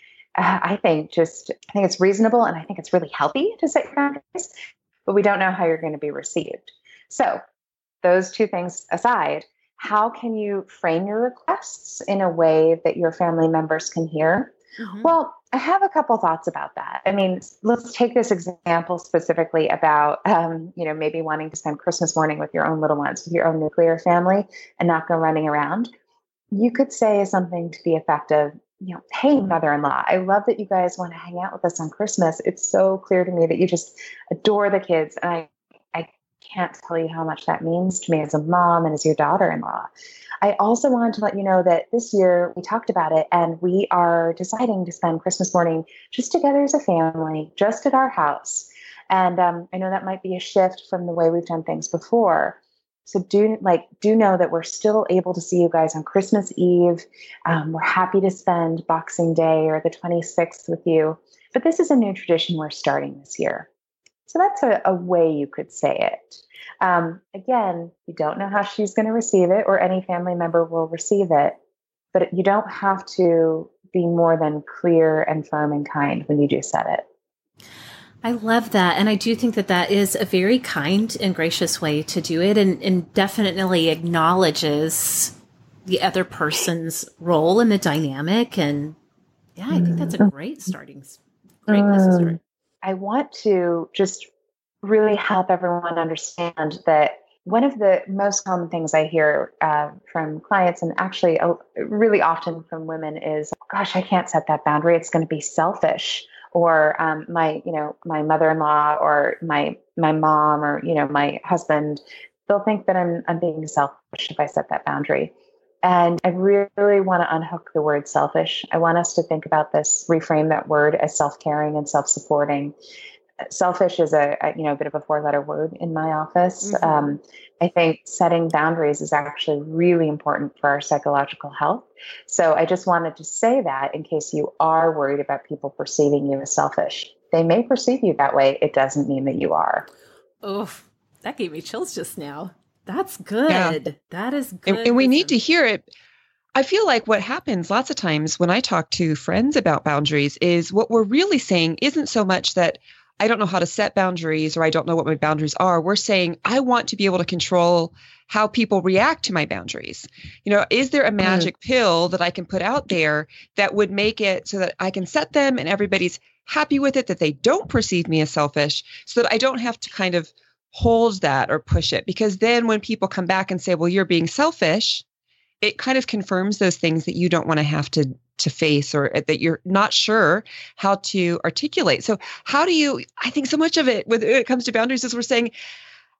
I think just I think it's reasonable and I think it's really healthy to set boundaries, but we don't know how you're going to be received. So, those two things aside, how can you frame your requests in a way that your family members can hear? Mm-hmm. Well, I have a couple thoughts about that. I mean, let's take this example specifically about, um, you know, maybe wanting to spend Christmas morning with your own little ones, with your own nuclear family, and not go running around. You could say something to the effect of, you know, hey, mother in law, I love that you guys want to hang out with us on Christmas. It's so clear to me that you just adore the kids. And I, I can't tell you how much that means to me as a mom and as your daughter in law. I also wanted to let you know that this year we talked about it and we are deciding to spend Christmas morning just together as a family, just at our house. And um, I know that might be a shift from the way we've done things before. So do like do know that we're still able to see you guys on Christmas Eve. Um, we're happy to spend Boxing Day or the 26th with you. But this is a new tradition we're starting this year. So that's a, a way you could say it. Um, again, you don't know how she's going to receive it or any family member will receive it, but you don't have to be more than clear and firm and kind when you do set it. I love that. And I do think that that is a very kind and gracious way to do it and, and definitely acknowledges the other person's role in the dynamic. And yeah, I think that's a mm-hmm. great starting, great place to start. I want to just really help everyone understand that one of the most common things I hear uh, from clients, and actually uh, really often from women, is, "Gosh, I can't set that boundary. It's going to be selfish." Or um, my you know my mother-in-law or my my mom or you know my husband they'll think that i'm i'm being selfish if i set that boundary. And i really want to unhook the word selfish. I want us to think about this reframe that word as self-caring and self-supporting selfish is a, a, you know a bit of a four letter word in my office. Mm-hmm. um, i think setting boundaries is actually really important for our psychological health. So i just wanted to say that in case you are worried about people perceiving you as selfish. They may perceive you that way. It doesn't mean that you are. Oh that gave me chills just now. That's good. Yeah. that is good and, and we need to hear it. I feel like what happens lots of times when I talk to friends about boundaries is what we're really saying isn't so much that I don't know how to set boundaries or I don't know what my boundaries are. We're saying I want to be able to control how people react to my boundaries. You know, is there a mm. magic mm. pill that I can put out there that would make it so that I can set them and everybody's happy with it, that they don't perceive me as selfish, so that I don't have to kind of hold that or push it? Because then when people come back and say, well, you're being selfish, it kind of confirms those things that you don't want to have to to face or uh, that you're not sure how to articulate. So how do you I think so much of it when it comes to boundaries is we're saying